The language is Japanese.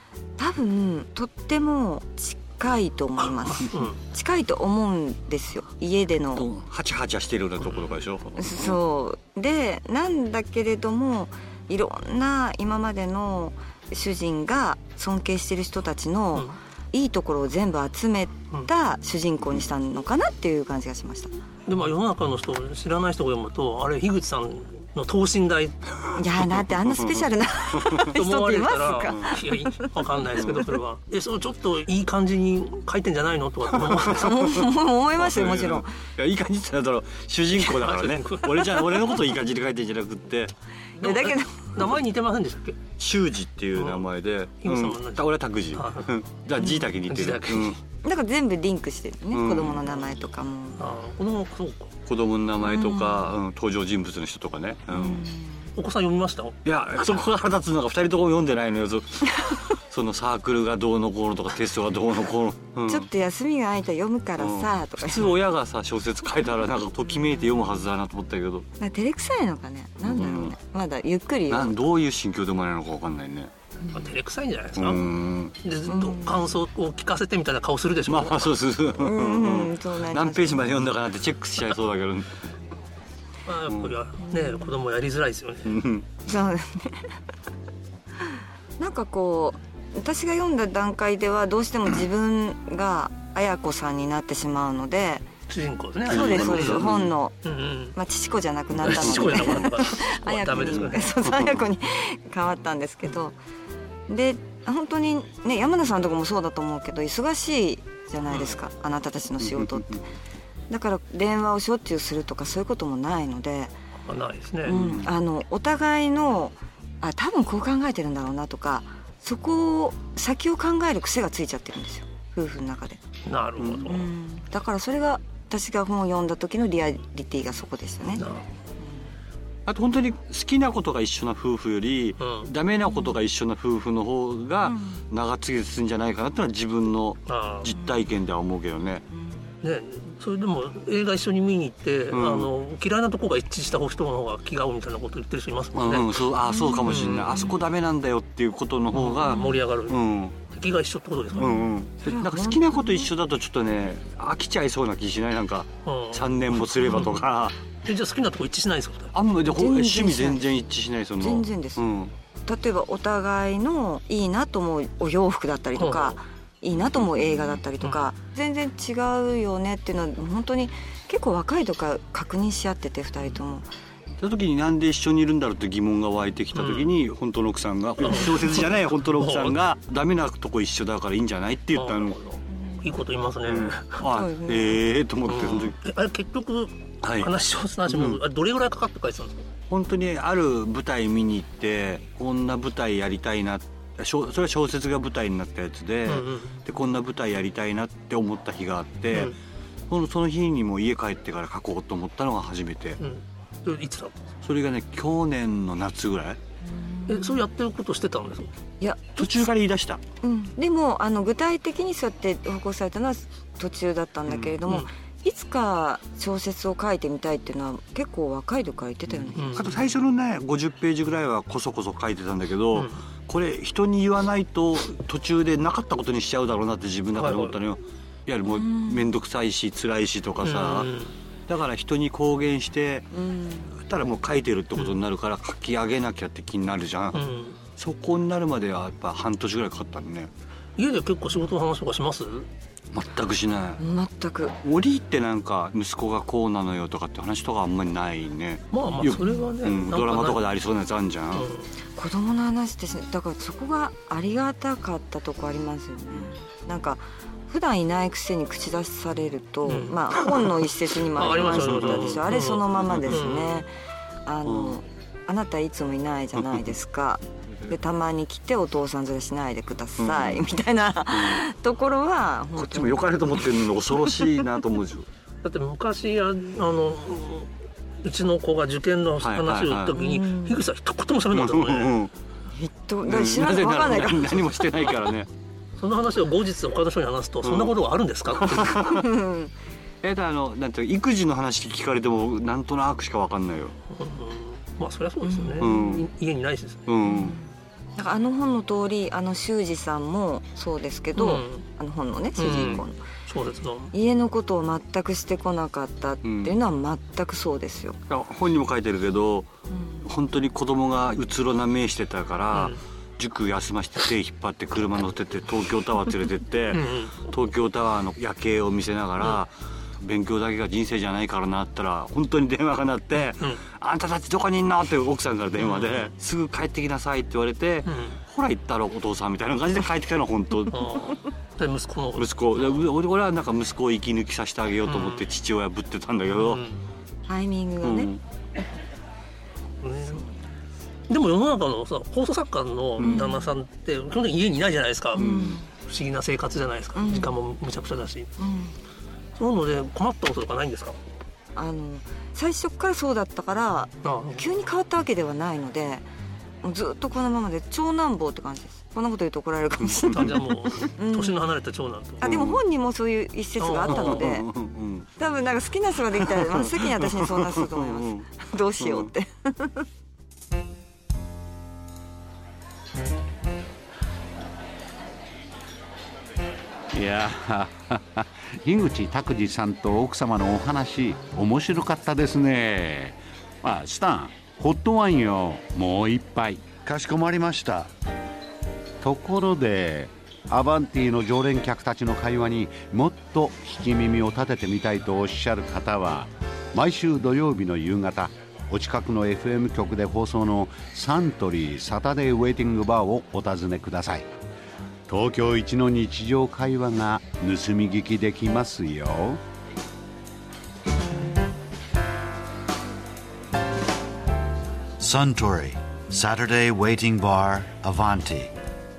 多分とってもしっ近いと思います うん近いと思うんですよ家でのハチハチしてるようなところからでしょそうでなんだけれどもいろんな今までの主人が尊敬してる人たちうのんいいところを全部集めた主人公にしたのかなっていう感じがしましたでも世の中の人知らない人が読むとあれ樋口さんの等身大いやーだってあんなスペシャルなと人思っわてれいたます らかいやいわかんないですけどそれはえそのちょっといい感じに書いてんじゃないのとかって思うんですよ思いましたよもちろんいやいい感じってなんだろう主人公だから ね俺じゃ俺のこといい感じで書いてんじゃなくっていやだけど名前似てませんでしたっけ修二っていう名前で、うんうんヒロさんも同じ俺は拓司あうんじゃあ G だけ似て字るだ、けうんだから全部リンクしてるねうん子供の名前とかもあこのそうか子供の名前とか、うん登場人物の人とかね、うんお子さん読みましたいやそこが腹立つのが2人とも読んでないのよそそのサークルがどうのこうのとかテストがどうのこうの、うんちょっと休みが空いたら読むからさとか普通親がさ小説書いたらなんかときめいて読むはずだなと思ったけどなんか照れくさいのかねなんだろうねまだゆっくりな読んむどういう心境で生まれるのかわかんないねまあ照れくさいんじゃないですうか、んでずっと感想を聞かせてみたいな顔するでしょ、まあまあそうですうんうんそうなります何ページまで読んだかなってチェックしちゃいそうだけどまあやっぱりはね子供やりづらいですよね、うんそうね なんかこう私が読んだ段階ではどうしても自分が綾子さんになってしまうので主人公ですねそうですそうですうん本の、うんうんまあ、父子じゃなくなった父の親でだからとか綾ダ子メですかにね そうそう綾子に変わったんですけどで本当にね山田さんとかもそうだと思うけど忙しいじゃないですか、あなたたちの仕事って。だから電話をしょっちゅうするとかそういうこともないので、まあないですね、うん、あのお互いのあ多分こう考えてるんだろうなとかそこを先を考える癖がついちゃってるんですよ夫婦の中で、なるほど、うん、だからそれが私が本を読んだ時のリアリティがそこでしたねなあと本当に好きなことが一緒な夫婦より、うんダメなことが一緒な夫婦の方がうん長継ぎするんじゃないかなってのは自分のあ実体験では思うけどね、ね、それでも映画一緒に見に行って、あんの嫌いなとこが一致した人の方が気が合うみたいなこと言ってる人いますうもんね、ん、そうあそうかもしれない、あそこダメなんだよっていうことの方が、盛り上がる、うん敵が一緒ってことですかうね、んうん、なんか好きなこと一緒だとちょっとね飽きちゃいそうな気しないなんかうん3年もすれば とかえじゃあ好きなとこ一致しないんですかあんまりほ全然趣味全然一致しないその全然ですうん例えばお互いのいいなと思うお洋服だったりとか、いいなと思う映画だったりとか、全然違うよねっていうのは本当に結構若いとから確認し合ってて二人ともその時になんで一緒にいるんだろうって疑問が湧いてきた時に、本当の奥さんが小説じゃない本当の奥さんがダメなとこ一緒だからいいんじゃないって言ったの、いいこと言いますね、うん、そうあですねええと思ってその時、えあれ結局はい話し話も、うんあどれぐらいかかって書いてたんですか本当にある舞台見に行ってこんな舞台やりたいな小それは小説が舞台になったやつで,、うんうんでこんな舞台やりたいなって思った日があって、うんそのその日にも家帰ってから書こうと思ったのが初めて、うんそれいつだったんですそれがね去年の夏ぐらいかえそれやってることしてたんですかいや途中から言い出したうん、でもあの具体的にそうやって報告されたのは途中だったんだけれども、うんうんいつか小説を書いてみたいっていうのは結構若い時から言ってたよね、うんあと最初のね50ページぐらいはこそこそ書いてたんだけうど、んこれ人に言わないと途中でなかったことにしちゃうだろうなって自分の中で思ったのよ、いやもう面倒くさいし辛いしとかさ、うんだから人に公言してうんそしたらもう書いてるってことになるから書き上げなきゃって気になるじゃん、うんそこになるまではやっぱ半年ぐらいかかったんね家で結構仕事の話とかします全くしない、全く折ってなんか息子がこうなのよとかって話とかあんまりないねまあまあよそれはねうん、なんドラマとかでなありそうなやつあんじゃん、うん子供の話ってしだからそこがありがたかったとこありますよねなんか普段いないくせに口出しされると、うんまあ本の一節にもありましたあありましたありまでししたょあれそのままですうんね、あの、うんあなたいつもいないじゃないですかでたまに来てお父さん連れしないでください、うんみたいなところはこっ本ち当もに良かれと思ってるの恐ろしいなと思う でしょだって昔ああのうちの子が受験の話を言った時に、はいはいはい樋口さん一言も喋んなかったですもんね、えっとだうから知らない分かんないからなぜ ら何もしてないからねその話を後日他の人に話すと、そんなことがあるんですかってうんえだからあのなんていうか育児の話聞かれてもなんとなくしか分かんないよまあそりゃそうですよね、うんい家にないしですねうん、だからあの本の通りあの修二さんもそうですけど、うんあの本のね修二以降の、うん小説の家のことを全くしてこなかったっていうのは全くそうですよ、本にも書いてるけうどん本当に子供がうつろな目してたから、うん塾休まして手引っ張って車乗ってって東京タワー連れて って、うんうん東京タワーの夜景を見せながら、勉強だけが人生じゃないからなったら本当に電話が鳴って「うんあんたたちどこにいんの?」って奥さんから電話で、すぐ帰ってきなさい」って言われて「うんほら行ったろお父さん」みたいな感じで帰ってきたの本当あーで息子の息子でう俺俺はなんか息子を息抜きさせてあげようと思って父親ぶってたんだけど、うタイミングがうね、んんねでも世の中のさ放送作家の旦那さんって基本的に家にいないじゃないですか、不思議な生活じゃないですか、うん時間もむちゃくちゃだしうんそういうので困ったこととかないんですかあの最初からそうだったからあ急に変わったわけではないのでもうずっとこのままで長男坊って感じですこんなこと言うと怒られるかもしれないあじゃあもう、うん年の離れた長男とあでも本にもそういう一節があったのでうんうん多分なんか好きな人ができたら真っ先に私に相談すると思ういんますどうしようっていやー 井口拓司さんと奥様のお話面白かったですねあスタンホットワインをもう一杯かしこまりました。ところでアバンティの常連客たちの会話にもっと聞き耳を立ててみたいとおっしゃる方は毎週土曜日の夕方お近くの FM 局で放送のサントリーサタデーウェイティングバーをお尋ねください東京一の日常会話が盗み聞きできますよ Suntory, Saturday Waiting Bar, Avanti.